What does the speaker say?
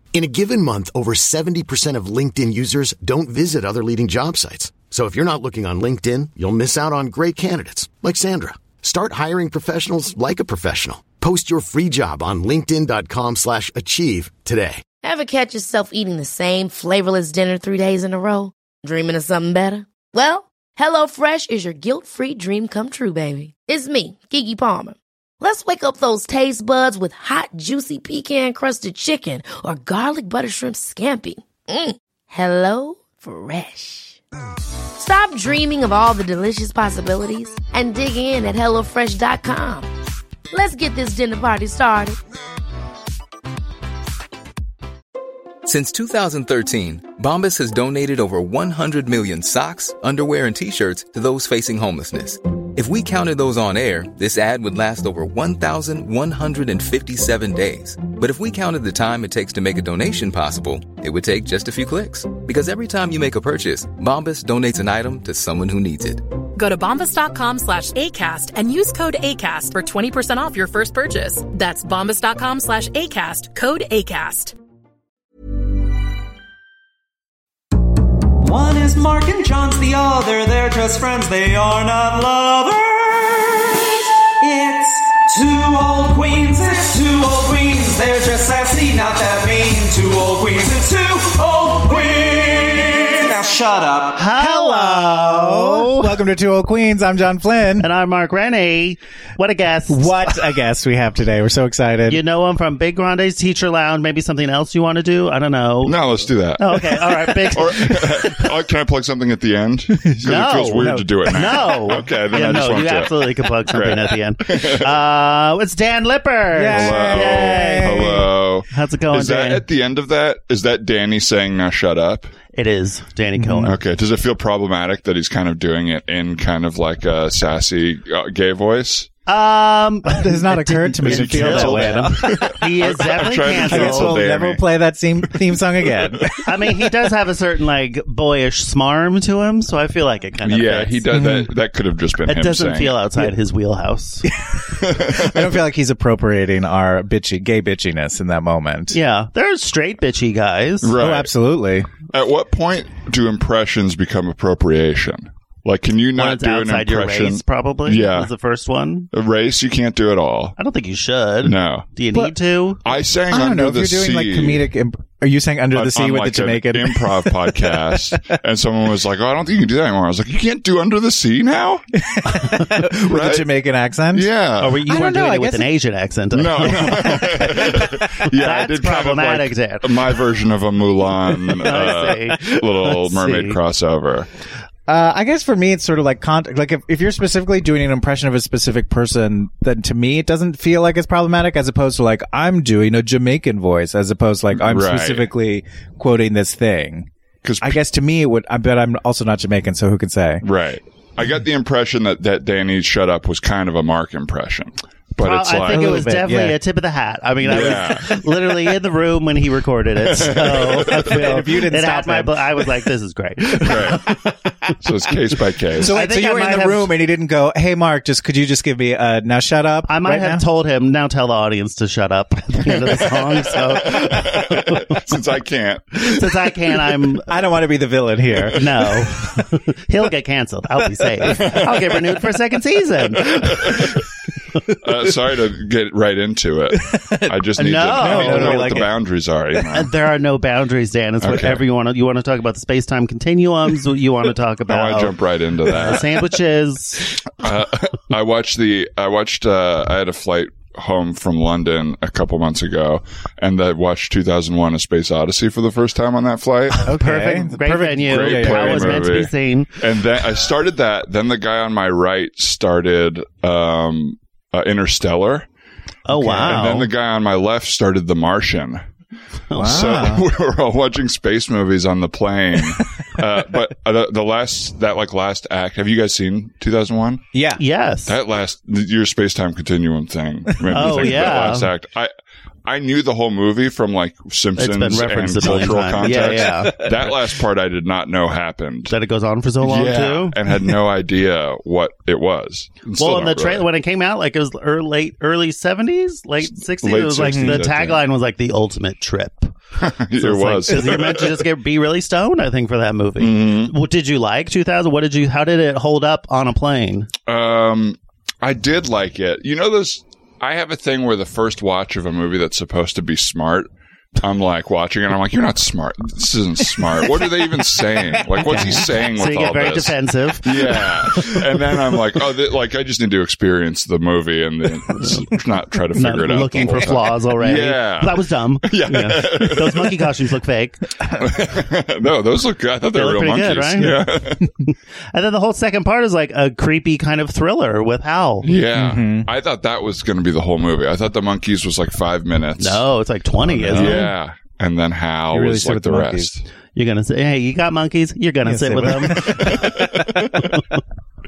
In a given month, over 70% of LinkedIn users don't visit other leading job sites. So if you're not looking on LinkedIn, you'll miss out on great candidates like Sandra. Start hiring professionals like a professional. Post your free job on linkedin.com slash achieve today. Ever catch yourself eating the same flavorless dinner three days in a row? Dreaming of something better? Well, HelloFresh is your guilt-free dream come true, baby. It's me, Kiki Palmer. Let's wake up those taste buds with hot, juicy pecan-crusted chicken or garlic butter shrimp scampi. Mm. Hello Fresh. Stop dreaming of all the delicious possibilities and dig in at HelloFresh.com. Let's get this dinner party started. Since 2013, Bombas has donated over 100 million socks, underwear, and t shirts to those facing homelessness. If we counted those on air, this ad would last over 1,157 days. But if we counted the time it takes to make a donation possible, it would take just a few clicks. Because every time you make a purchase, Bombas donates an item to someone who needs it. Go to bombas.com slash ACAST and use code ACAST for 20% off your first purchase. That's bombas.com slash ACAST, code ACAST. One is Mark and John's the other. They're just friends, they are not lovers. It's two old queens, it's two old queens. They're just sassy, not that mean. Two old queens, it's two old queens. Now shut up. Hello. Welcome to Two Old Queens. I'm John Flynn. And I'm Mark Rennie. What a guest. What a guest we have today. We're so excited. You know him from Big Grande's Teacher Lounge. Maybe something else you want to do? I don't know. No, let's do that. Oh, okay. All right. Big. Or uh, can I plug something at the end? 'Cause No. it feels weird No. to do it. Now. No. Okay, then Yeah, I just no, want you to. absolutely can plug something at the end. Uh, it's Dan Lipper. Yay. Hello. Yay. Hello. How's it going, Is that Dan? at the end of that? Is that Danny saying now shut up? It is Danny Mm-hmm. Cohen. Okay. Does it feel problematic that he's kind of doing it in kind of like a sassy uh, gay voice? Um, It has not occurred to me Is to he feel that canceled? way. Adam. he is I'm definitely trying to I guess canceled. we'll Danny. never play that theme, theme song again. I mean, he does have a certain like boyish smarm to him, so I feel like it kind of Yeah, fits. he does. That that could have just been It him doesn't saying feel outside his wheelhouse. I don't feel like he's appropriating our bitchy, gay bitchiness in that moment. yeah, they're straight bitchy guys. Right. Oh, absolutely. At what point do impressions become appropriation? Like, can you When not it's do an outside your impression? race, probably. Yeah. is the first one. A race, you can't do it all. I don't think you should. No. Do you But- need to? I sang I don't under know if the you're doing sea. like comedic. Imp- are you saying under on- the sea on, with the like, an Jamaican? improv podcast, and someone was like, "Oh, I don't think you can do that anymore." I was like, "You can't do under the sea now." with the Jamaican accent? Yeah. Or were you I don't weren't know, doing I it with guess an Asian accent? no. no. yeah, I That's did kind of problematic, Dan. like my version of a Mulan I uh, see. little Let's mermaid see. crossover. Uh, I guess for me, it's sort of like contact. Like if, if you're specifically doing an impression of a specific person, then to me, it doesn't feel like it's problematic as opposed to like I'm doing a Jamaican voice as opposed to like I'm Right. specifically quoting this thing. 'Cause I guess to me, it would, I bet I'm also not Jamaican. So who can say? Right. I got the impression that that Danny's shut up was kind of a Mark impression, but Well, it's I like think it little was bit, definitely yeah. a tip of the hat. I mean, Yeah. I was literally in the room when he recorded it. So I feel If you didn't it stop had my, him. bl- I was like, this is great. so it's case by case. So, I wait, so think you I were in might the have- room and he didn't go, Hey, Mark, just could you just give me uh now shut up? I might right have now? told him now tell the audience to shut up at the end of the song. So Since I can't, since I can, I'm I don't want to be the villain here. no. He'll get canceled. I'll be safe. I'll get renewed for a second season. uh, sorry to get right into it. I just need No, to I need no, to no, know we what like the it. boundaries are. You know? And there are no boundaries, Dan. It's whatever you want to. You want to talk about the space time continuums. You want to talk I about want to jump right into uh, that. sandwiches. uh, I watched the. I watched. Uh, I had a flight home from London a couple months ago, and I watched 2001: A Space Odyssey for the first time on that flight. Oh, Okay. Perfect. Great venue. great I play was meant to movie. be seen. and then I started that. Then the guy on my right started um, uh, Interstellar. Oh wow! And then the guy on my left started The Martian. Wow. So we were all watching space movies on the plane. uh, but uh, the, the last that like last act. Have you guys seen 2001? yeah. yes. That last your space time continuum thing. made me Oh, think of yeah. That last act. I I knew the whole movie from like Simpsons and referenced a million cultural times. context. Yeah, yeah. That last part I did not know happened. that it goes on for so long too. and had no idea what it was. Well, in the trailer when it came out, like it was early, late early seventies, late sixties. It late was like 60s, the I think. tagline was like the ultimate trip. it was. because you're meant to just get be really stoned. I think for that movie. Mm-hmm. What did you like? Two thousand. What did you? How did it hold up on a plane? Um, I did like it. You know those. I have a thing where the first watch of a movie that's supposed to be smart, I'm like watching it. and I'm like, you're not smart. This isn't smart. What are they even saying? Like, what's he saying So with you get all very this? defensive. Yeah, and then I'm like, oh, th- like I just need to experience the movie and then s- not try to figure Not it out. the looking for whole time. flaws already. Yeah. That was dumb. Yeah. Those monkey costumes look fake. no, those look. I thought they, They were look real pretty monkeys. good, right? Yeah. And then the whole second part is like a creepy kind of thriller with Hal. Yeah, Mm-hmm. I thought that was going to be the whole movie. I thought the monkeys was like five minutes. No, it's like 20, isn't it? Oh, yeah, and then Hal You really was sit like with the the monkeys. rest. You're going to say, hey, you got monkeys. You're going to Yeah, sit sit with them.